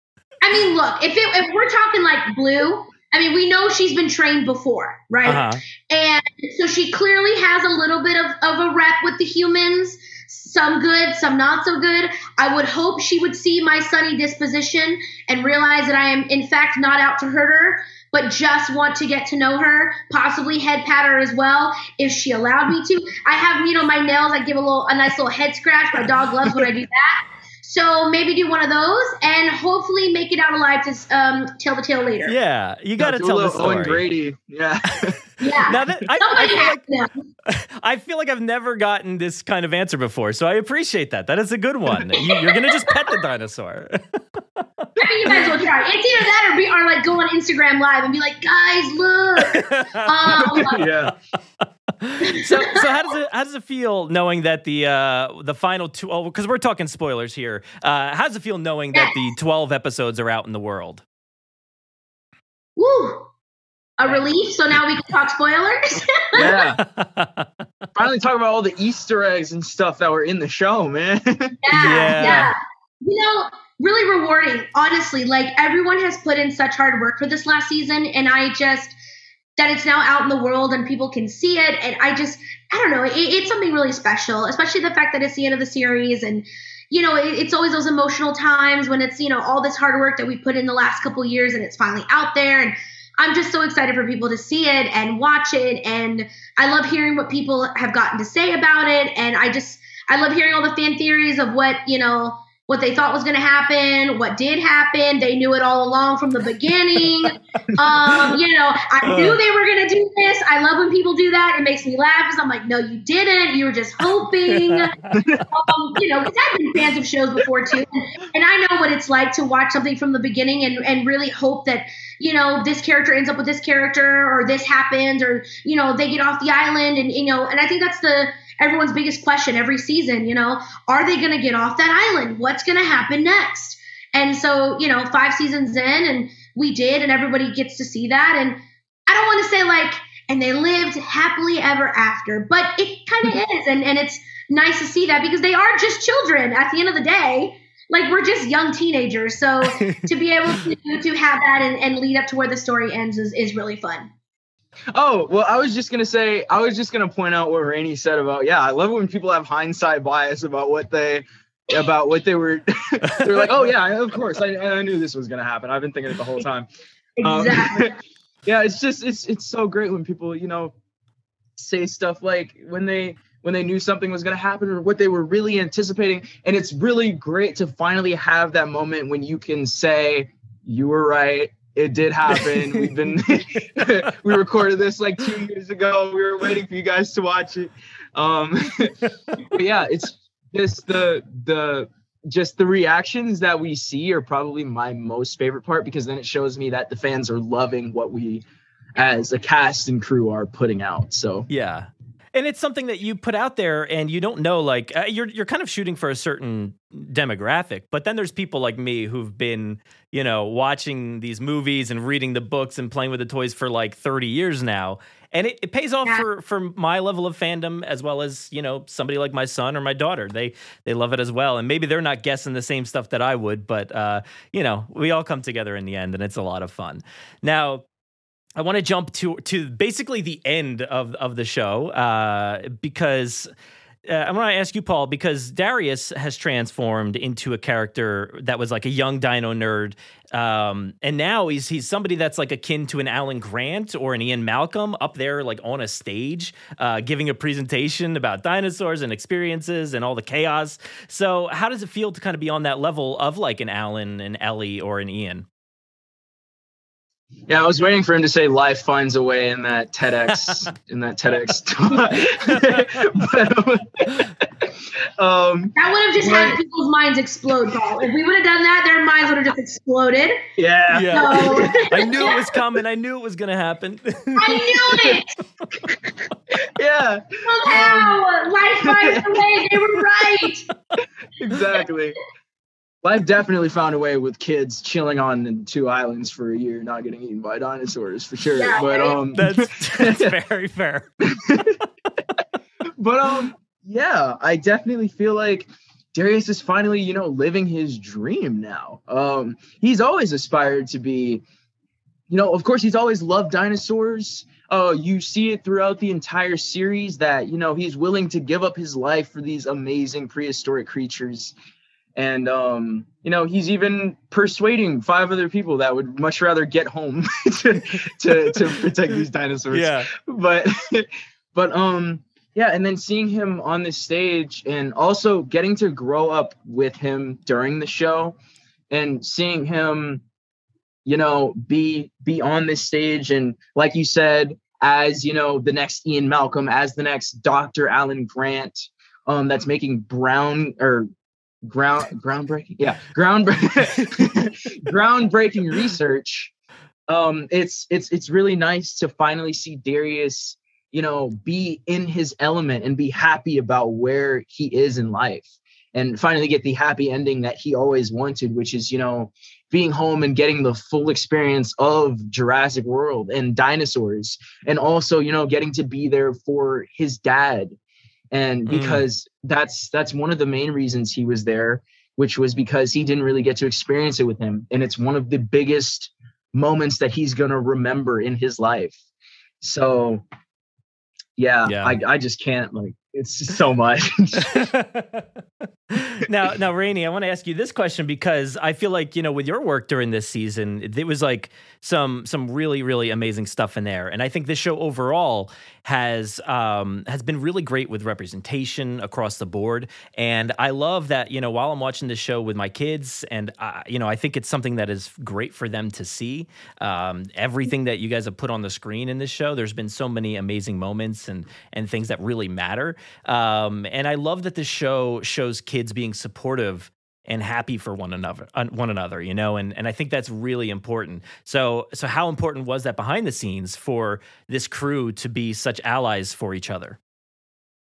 I mean, look, if it, if we're talking like blue, I mean, we know she's been trained before, right? Uh-huh. And so she clearly has a little bit of, of a rep with the humans, some good, some not so good. I would hope she would see my sunny disposition and realize that I am, in fact, not out to hurt her, but just want to get to know her, possibly head pat her as well, if she allowed me to. I have, you know, my nails, I give a little, a nice little head scratch. My dog loves when I do that. So maybe do one of those and hopefully make it out alive to um, tell the tale later. Yeah, you got to tell the little Owen story. Grady. Yeah. Yeah. Now that I, I feel like to. I feel like I've never gotten this kind of answer before, so I appreciate that. That is a good one. You, you're gonna just pet the dinosaur. I mean, you might as well try. It's either that or be or like go on Instagram live and be like, guys, look. Um, yeah. so so how does it how does it feel knowing that the uh the final two oh because we're talking spoilers here uh how does it feel knowing that the 12 episodes are out in the world Woo! A relief. So now we can talk spoilers. Yeah. Finally talk about all the Easter eggs and stuff that were in the show, man. yeah, Yeah. yeah. You know, really rewarding. Honestly, like everyone has put in such hard work for this last season, and I just that it's now out in the world and people can see it, and I just I don't know, it, it's something really special, especially the fact that it's the end of the series and. You know, it, it's always those emotional times when it's you know all this hard work that we put in the last couple years and it's finally out there and I'm just so excited for people to see it and watch it. And I love hearing what people have gotten to say about it. And I just, I love hearing all the fan theories of what, you know, what they thought was going to happen, what did happen. They knew it all along from the beginning. um, you know, I knew they were going to do this. I love when people do that. It makes me laugh because I'm like, no, you didn't. You were just hoping. um, you know, because I've been fans of shows before too. And I know what it's like to watch something from the beginning and, and really hope that, you know, this character ends up with this character or this happens or, you know, they get off the island and, you know, and I think that's the, everyone's biggest question every season, you know, are they going to get off that island? What's going to happen next? And so, you know, five seasons in and we did and everybody gets to see that. And I don't want to say like, and they lived happily ever after, but it kind of mm-hmm. is. And, and it's nice to see that because they are just children at the end of the day. Like we're just young teenagers. So to be able to, to have that and, and lead up to where the story ends is, is really fun. Oh, well, I was just gonna say, I was just gonna point out what Raini said about, yeah, I love when people have hindsight bias about what they, about what they were. They're like, oh yeah, of course, I, I knew this was gonna happen. I've been thinking it the whole time. Um, Exactly. yeah, it's just it's it's so great when people, you know, say stuff like when they when they knew something was going to happen or what they were really anticipating and it's really great to finally have that moment when you can say you were right it did happen. We've been we recorded this like two years ago. We were waiting for you guys to watch it. Um but yeah it's just the the just the reactions that we see are probably my most favorite part because then it shows me that the fans are loving what we as a cast and crew are putting out. So Yeah. And it's something that you put out there and you don't know like uh, you're you're kind of shooting for a certain demographic, but then there's people like me who've been, you know, watching these movies and reading the books and playing with the toys for like 30 years now. And it, it pays off Yeah. for for my level of fandom as well as, you know, somebody like my son or my daughter. They they love it as well. And maybe they're not guessing the same stuff that I would, but uh, you know, we all come together in the end and it's a lot of fun. Now, I want to jump to to basically the end of of the show uh, because uh, I want to ask you, Paul, because Darius has transformed into a character that was like a young dino nerd, um, and now he's he's somebody that's like akin to an Alan Grant or an Ian Malcolm up there, like on a stage, uh, giving a presentation about dinosaurs and experiences and all the chaos. So, how does it feel to kind of be on that level of like an Alan, an Ellie, or an Ian? Yeah i was waiting for him to say life finds a way in that tedx in that tedx but, um That would have just had people's minds explode, Paul. If we would have done that, their minds would have just exploded. yeah So I knew it was coming. I knew it was going to happen. I knew it. yeah Somehow, life finds a way. They were right. exactly life definitely found a way with kids chilling on two islands for a year not getting eaten by dinosaurs for sure. Yeah, but um That's that's very fair. but um yeah i definitely feel like darius is finally you know living his dream now. Um he's always aspired to be you know of course he's always loved dinosaurs. Uh you see it throughout the entire series that you know he's willing to give up his life for these amazing prehistoric creatures and um you know he's even persuading five other people that would much rather get home to, to to protect these dinosaurs Yeah. but but um yeah and then seeing him on this stage and also getting to grow up with him during the show and seeing him you know be be on this stage and like you said as you know the next ian malcolm as the next dr alan grant um that's making brown or ground groundbreaking yeah ground groundbreaking research um it's it's it's really nice to finally see darius you know, be in his element and be happy about where he is in life and finally get the happy ending that he always wanted, which is, you know, being home and getting the full experience of Jurassic World and dinosaurs, and also, you know, getting to be there for his dad. And Mm. because that's that's one of the main reasons he was there, which was because he didn't really get to experience it with him. And it's one of the biggest moments that he's gonna remember in his life. So yeah, Yeah. I, I just can't like it's just so much. now, now, Raini, I want to ask you this question because I feel like you know, with your work during this season, it was like some some really really amazing stuff in there, and I think this show overall has um, has been really great with representation across the board. And I love that you know, while I'm watching this show with my kids, and uh, you know, I think it's something that is great for them to see. Um, everything that you guys have put on the screen in this show, there's been so many amazing moments and and things that really matter. Um, and I love that this show shows kids being supportive and happy for one another one another you know and and I think that's really important so so how important was that behind the scenes for this crew to be such allies for each other